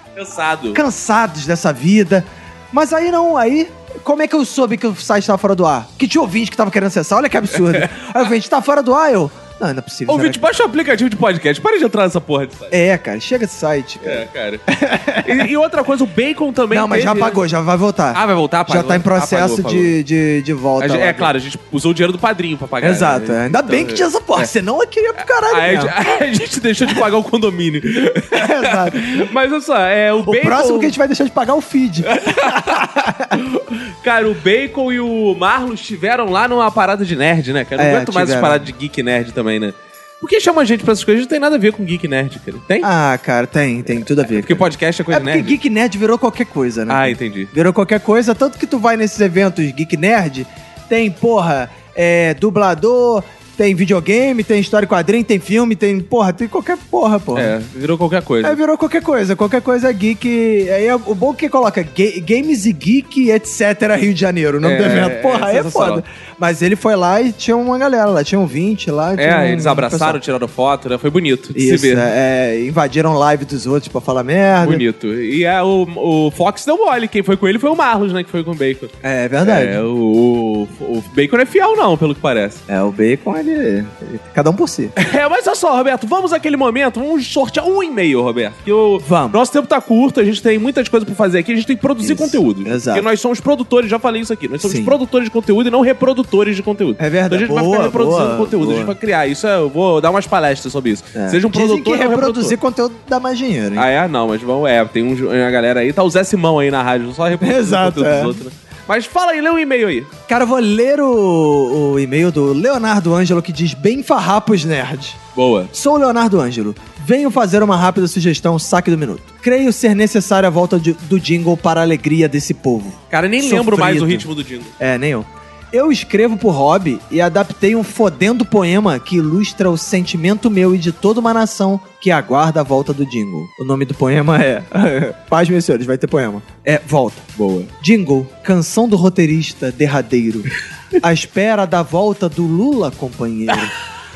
Cansado. Cansados dessa vida. Mas aí não, aí. Como é que eu soube que o site tava fora do ar? Que tinha ouvinte que tava querendo acessar, olha que absurdo. aí o ouvinte tá fora do ar, eu. Não, não é possível. será Ouvinte, baixa o aplicativo de podcast. Para de entrar nessa porra de site. que- É, cara, chega esse site, cara. É, cara. e, e outra coisa, o Bacon também não, mas já teve- né? pagou, já vai voltar. Ah, vai voltar? Já Pagou. tá em processo Ah, pagou, pagou. De, de, de volta. A gente- lá. é claro, a gente usou o dinheiro do padrinho pra pagar. né? Exato, é. ainda bem que tinha essa porra, É. senão eu queria pro caralho. Aí a mesmo. gente, a gente deixou de pagar o condomínio. Exato. Mas olha só, é, o, O Bacon... próximo que a gente vai deixar de pagar é o feed. Cara, o Bacon e o Marlos estiveram lá numa parada de nerd, né, cara? Eu Não É, aguento mais as tiveram. paradas de geek nerd também, né? Por que chama a gente pra essas coisas? Não tem nada a ver com geek nerd, cara. Tem? Ah, cara, tem, tem tudo a ver. Porque podcast é coisa Porque nerd. Geek Nerd virou qualquer coisa, né? Ah, entendi. Virou qualquer coisa, tanto que tu vai nesses eventos Geek Nerd, tem, porra, é, dublador, tem videogame, tem história e quadrinho, tem filme, tem, porra, tem qualquer porra, porra. É, virou qualquer coisa. Aí virou qualquer coisa, qualquer coisa é geek. Aí é o bom que coloca ga- games e geek, etc. Rio de Janeiro, o nome É, do evento. Porra, é aí é sensacional. foda. Mas ele foi lá e tinha uma galera lá, tinha um 20 lá. tinha um- É, eles abraçaram, tiraram foto, né? Foi bonito de Isso, se ver. é, é, invadiram live dos outros pra falar merda. Bonito. E é, o, o Fox deu mole. Quem foi com ele foi o Marlos, né? Que foi com o Bacon. É, verdade. É, o, o- o Bacon não é fiel, não, pelo que parece. É, o Bacon, ele. Cada um por si. É, mas olha só, Roberto, vamos àquele momento, vamos sortear um e-mail, Roberto. Que o nosso tempo tá curto, a gente tem muitas coisas pra fazer aqui, a gente tem que produzir conteúdo. Exato. Porque nós somos produtores, já falei isso aqui, nós somos Sim. produtores de conteúdo e não reprodutores de conteúdo. É verdade. Então a gente vai Boa, ficar reproduzindo boa, conteúdo, a gente boa. É. vai criar. Isso é, eu vou dar umas palestras sobre isso. Seja Dizem um produtor que ou um reproduzir reprodutor. conteúdo dá mais dinheiro, hein? Ah, é? Não, mas vamos, é, tem um, uma galera aí, tá o Zé Simão aí na rádio, só reproduzindo Exato, conteúdo dos é. outros. né? Mas fala aí, lê um e-mail aí. Cara, eu vou ler o, o e-mail do Leonardo Ângelo que diz bem farrapos nerd. Boa. Sou o Leonardo Ângelo. Venho fazer uma rápida sugestão, saque do minuto. Creio ser necessária a volta de- do jingle para a alegria desse povo. Cara, nem lembro mais o Sofrido. ritmo do jingle. É, nem eu. Eu escrevo por hobby e adaptei um fodendo poema que ilustra o sentimento meu e de toda uma nação que aguarda a volta do Jingle. O nome do poema é. Paz, meus senhores, vai ter poema. É, volta. Boa. Jingle, canção do roteirista derradeiro. à espera da volta do Lula, companheiro.